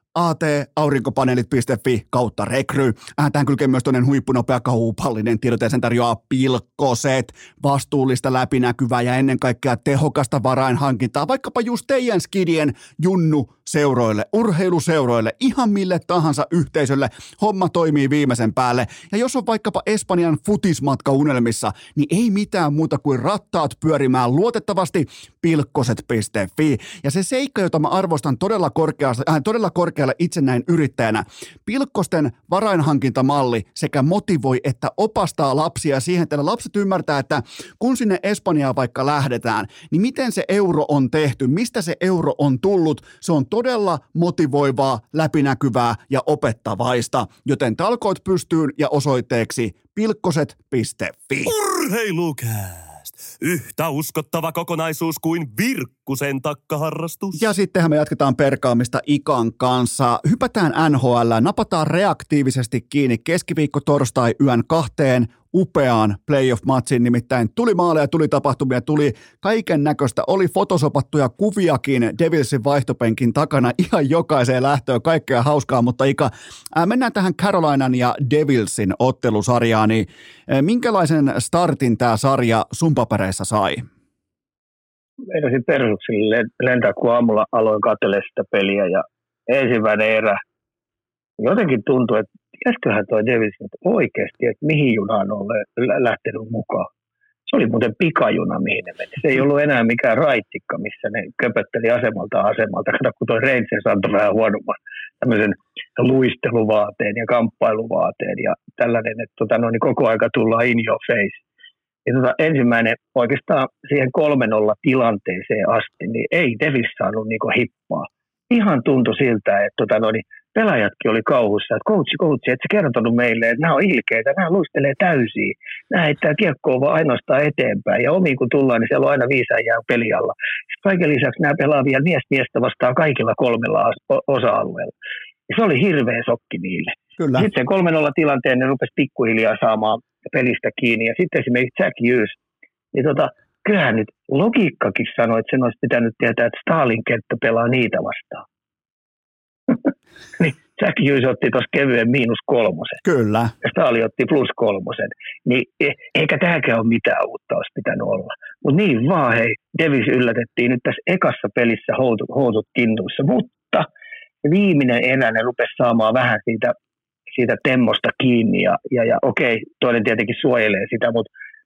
ataurinkopaneelit.fi kautta rekry. Tähän kylkee myös toinen huippunopea kaupallinen tiedote sen tarjoaa pilkkoset, vastuullista läpinäkyvää ja ennen kaikkea tehokasta varainhankintaa, vaikkapa just teidän skidien junnu seuroille, urheiluseuroille, ihan mille tahansa yhteisölle. Homma toimii viimeisen päälle. Ja jos on vaikkapa Espanjan futismatka unelmissa, niin ei mitään muuta kuin rattaat pyörimään luotettavasti pilkkoset.fi. Ja se seikka, jota mä arvostan todella korkeasta, äh, todella korkeasta korkealle itse näin yrittäjänä. Pilkkosten varainhankintamalli sekä motivoi että opastaa lapsia siihen, että lapset ymmärtää, että kun sinne Espanjaan vaikka lähdetään, niin miten se euro on tehty, mistä se euro on tullut, se on todella motivoivaa, läpinäkyvää ja opettavaista, joten talkoot pystyyn ja osoitteeksi pilkkoset.fi. Urheilukää! Yhtä uskottava kokonaisuus kuin Virkkusen takkaharrastus. Ja sittenhän me jatketaan perkaamista Ikan kanssa. Hypätään NHL, napataan reaktiivisesti kiinni keskiviikko torstai yön kahteen upeaan playoff-matsiin, nimittäin tuli maaleja, tuli tapahtumia, tuli kaiken näköistä, oli fotosopattuja kuviakin Devilsin vaihtopenkin takana ihan jokaiseen lähtöön, kaikkea hauskaa, mutta Ika, ää, mennään tähän Carolinan ja Devilsin ottelusarjaan, niin ää, minkälaisen startin tämä sarja sun papereissa sai? Meinasin persuksille lentää, kun aamulla aloin katsella sitä peliä ja ensimmäinen erä, jotenkin tuntui, että tiesiköhän toi Davis nyt oikeasti, että mihin junaan on lähtenyt mukaan. Se oli muuten pikajuna, mihin ne meni. Se ei ollut enää mikään raittikka, missä ne köpötteli asemalta asemalta. Kato, kun toi Rangers antoi vähän huonomman tämmöisen luisteluvaateen ja kamppailuvaateen ja tällainen, että tota, no, niin koko aika tullaan in your face. Ja tota, ensimmäinen oikeastaan siihen 3-0 tilanteeseen asti, niin ei Davis saanut niinku hippaa. Ihan tuntui siltä, että tota, no, niin pelaajatkin oli kauhussa, että coachi, coachi, että se kertonut meille, että nämä on ilkeitä, nämä luistelee täysiä, nämä heittää kiekkoa vaan ainoastaan eteenpäin, ja omiin kun tullaan, niin siellä on aina viisään jää pelialla. Sitten kaiken lisäksi nämä pelaa vielä mies miestä vastaan kaikilla kolmella osa-alueella. Ja se oli hirveä sokki niille. Kyllä. Sitten sen 3-0 tilanteen ne rupesi pikkuhiljaa saamaan pelistä kiinni, ja sitten esimerkiksi Jack Hughes, niin tota, kyllähän nyt logiikkakin sanoi, että sen olisi pitänyt tietää, että Stalin kenttä pelaa niitä vastaan. niin Jack Hughes otti tuossa kevyen miinus kolmosen. Kyllä. Ja Staali otti plus kolmosen. Niin e- eikä tämäkään ole mitään uutta olisi pitänyt olla. Mutta niin vaan, hei, Davis yllätettiin nyt tässä ekassa pelissä houtut, houtut kintuissa. Mutta viimeinen erä ne rupesi saamaan vähän siitä, siitä temmosta kiinni. Ja, ja, ja okei, toinen tietenkin suojelee sitä, mutta